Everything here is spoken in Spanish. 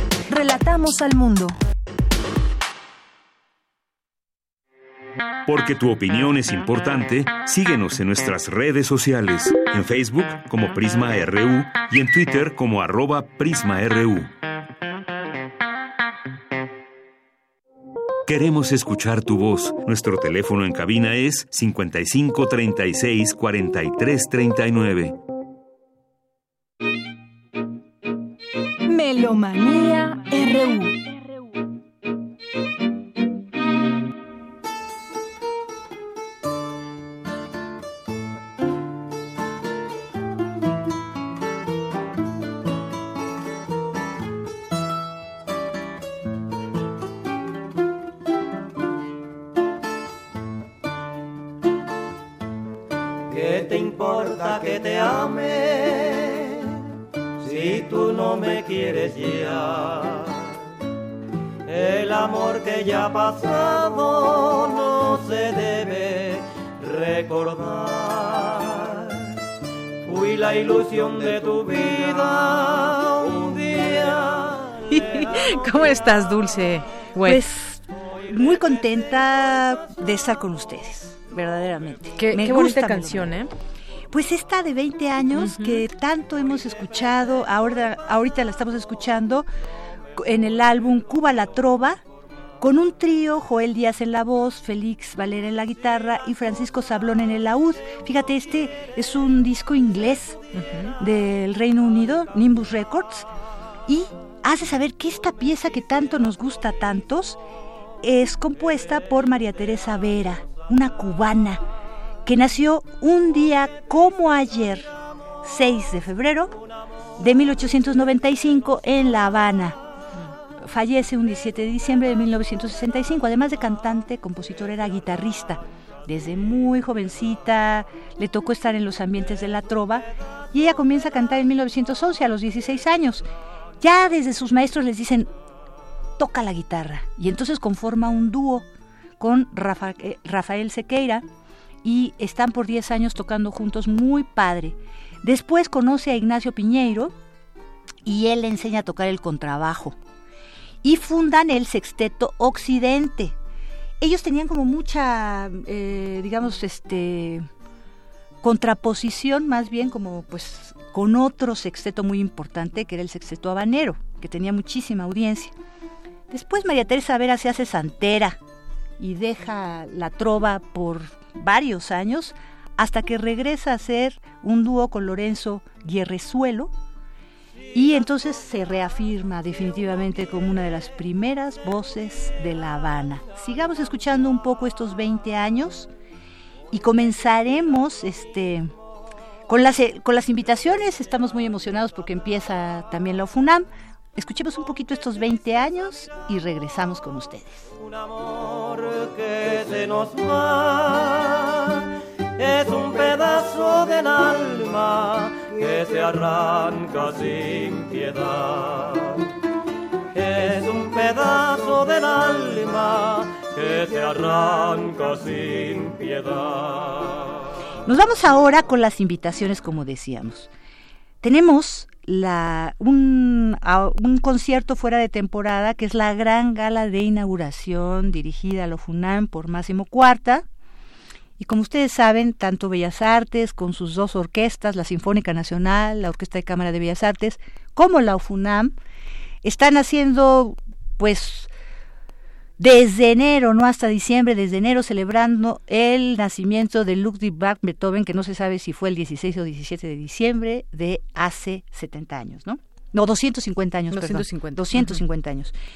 Relatamos al mundo. Porque tu opinión es importante, síguenos en nuestras redes sociales, en Facebook como Prisma RU y en Twitter como arroba PrismaRU. Queremos escuchar tu voz. Nuestro teléfono en cabina es 55 36 43 39. Melomanía RU. Que te ame si tú no me quieres ya? El amor que ya ha pasado no se debe recordar. Fui la ilusión de tu vida un día. ¿Cómo estás, Dulce? Pues muy contenta de estar con ustedes, verdaderamente. Qué, Me qué gusta bonita canción, ¿eh? Pues esta de 20 años que tanto hemos escuchado, ahora, ahorita la estamos escuchando en el álbum Cuba la Trova, con un trío, Joel Díaz en la voz, Félix Valera en la guitarra y Francisco Sablón en el laúd. Fíjate, este es un disco inglés del Reino Unido, Nimbus Records, y hace saber que esta pieza que tanto nos gusta a tantos es compuesta por María Teresa Vera, una cubana que nació un día como ayer, 6 de febrero de 1895 en La Habana. Fallece un 17 de diciembre de 1965. Además de cantante, compositor, era guitarrista. Desde muy jovencita le tocó estar en los ambientes de la trova y ella comienza a cantar en 1911 a los 16 años. Ya desde sus maestros les dicen, toca la guitarra. Y entonces conforma un dúo con eh, Rafael Sequeira y están por 10 años tocando juntos muy padre. Después conoce a Ignacio Piñeiro y él le enseña a tocar el contrabajo. Y fundan el Sexteto Occidente. Ellos tenían como mucha, eh, digamos, este contraposición más bien como pues con otro sexteto muy importante que era el sexteto habanero, que tenía muchísima audiencia. Después María Teresa Vera se hace santera y deja la trova por varios años hasta que regresa a hacer un dúo con Lorenzo Guerrezuelo y entonces se reafirma definitivamente como una de las primeras voces de La Habana. Sigamos escuchando un poco estos 20 años y comenzaremos este con las, con las invitaciones, estamos muy emocionados porque empieza también la UFUNAM. Escuchemos un poquito estos 20 años y regresamos con ustedes. Un amor que se nos va, es un pedazo del alma que se arranca sin piedad. Es un pedazo del alma que se arranca sin piedad. Nos vamos ahora con las invitaciones, como decíamos. Tenemos la, un, concierto fuera de temporada, que es la gran gala de inauguración dirigida a lo FUNAM por Máximo Cuarta. Y como ustedes saben, tanto Bellas Artes, con sus dos orquestas, la Sinfónica Nacional, la Orquesta de Cámara de Bellas Artes, como la UFUNAM, están haciendo pues desde enero, no hasta diciembre, desde enero celebrando el nacimiento de Ludwig van Beethoven, que no se sabe si fue el 16 o 17 de diciembre de hace 70 años, ¿no? No, 250 años, 250. 250 años.